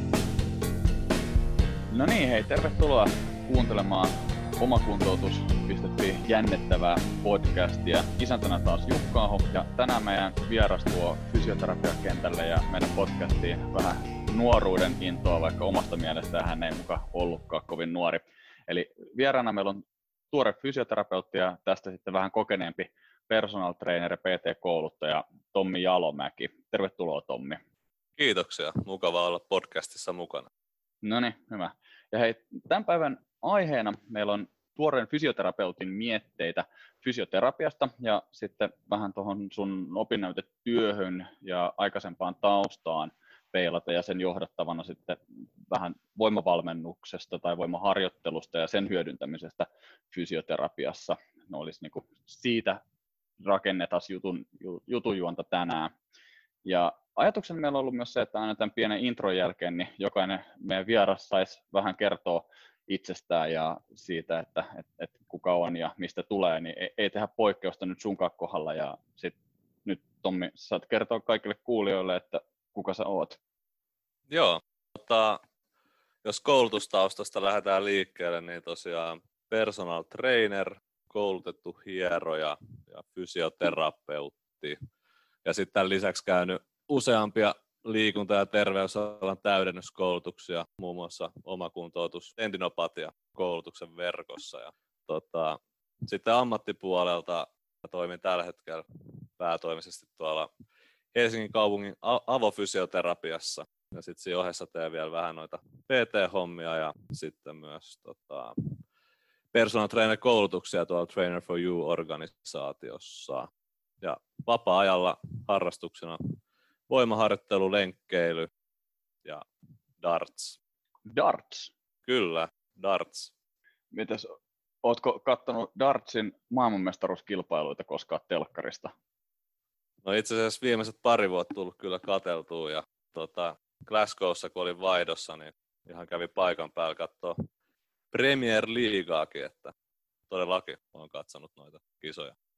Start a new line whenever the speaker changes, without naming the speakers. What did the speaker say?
No niin, hei, tervetuloa kuuntelemaan omakuntoutus.fi jännettävää podcastia. Isäntänä taas Jukka Aho, ja tänään meidän vieras tuo fysioterapiakentälle ja meidän podcastiin vähän nuoruuden intoa, vaikka omasta mielestä hän ei muka ollutkaan kovin nuori. Eli vieraana meillä on tuore fysioterapeutti ja tästä sitten vähän kokeneempi personal trainer ja PT-kouluttaja Tommi Jalomäki. Tervetuloa Tommi.
Kiitoksia, mukava olla podcastissa mukana.
No niin, hyvä. Ja hei, tämän päivän aiheena meillä on tuoreen fysioterapeutin mietteitä fysioterapiasta ja sitten vähän tuohon sun opinnäytetyöhön ja aikaisempaan taustaan peilata ja sen johdattavana sitten vähän voimavalmennuksesta tai voimaharjoittelusta ja sen hyödyntämisestä fysioterapiassa. Ne olisi niin siitä rakennetas jutun, jutujuonta tänään. Ja ajatuksena meillä on ollut myös se, että aina tämän pienen intron jälkeen niin jokainen meidän vieras saisi vähän kertoa itsestään ja siitä, että, että, että kuka on ja mistä tulee, niin ei, ei tehdä poikkeusta nyt sun kohdalla. Ja sit nyt Tommi, saat kertoa kaikille kuulijoille, että kuka sä oot.
Joo, mutta jos koulutustaustasta lähdetään liikkeelle, niin tosiaan personal trainer, koulutettu hieroja ja fysioterapeutti. Ja sitten lisäksi käynyt useampia liikunta- ja terveysalan täydennyskoulutuksia, muun muassa omakuntoutus, endinopatia koulutuksen verkossa. Ja, tota, sitten ammattipuolelta toimin tällä hetkellä päätoimisesti tuolla Helsingin kaupungin avofysioterapiassa. Ja sitten siinä ohessa teen vielä vähän noita PT-hommia ja sitten myös tota, personal trainer koulutuksia tuolla Trainer for You-organisaatiossa. Ja vapaa-ajalla harrastuksena voimaharjoittelu, lenkkeily ja darts.
Darts?
Kyllä, darts.
Mites, ootko kattonut dartsin maailmanmestaruuskilpailuita koskaan telkkarista?
No itse asiassa viimeiset pari vuotta tullut kyllä kateltua ja tota, Glasgowssa kun olin vaihdossa, niin ihan kävi paikan päällä katsoa Premier Leagueakin, että todellakin olen katsonut noita kisoja.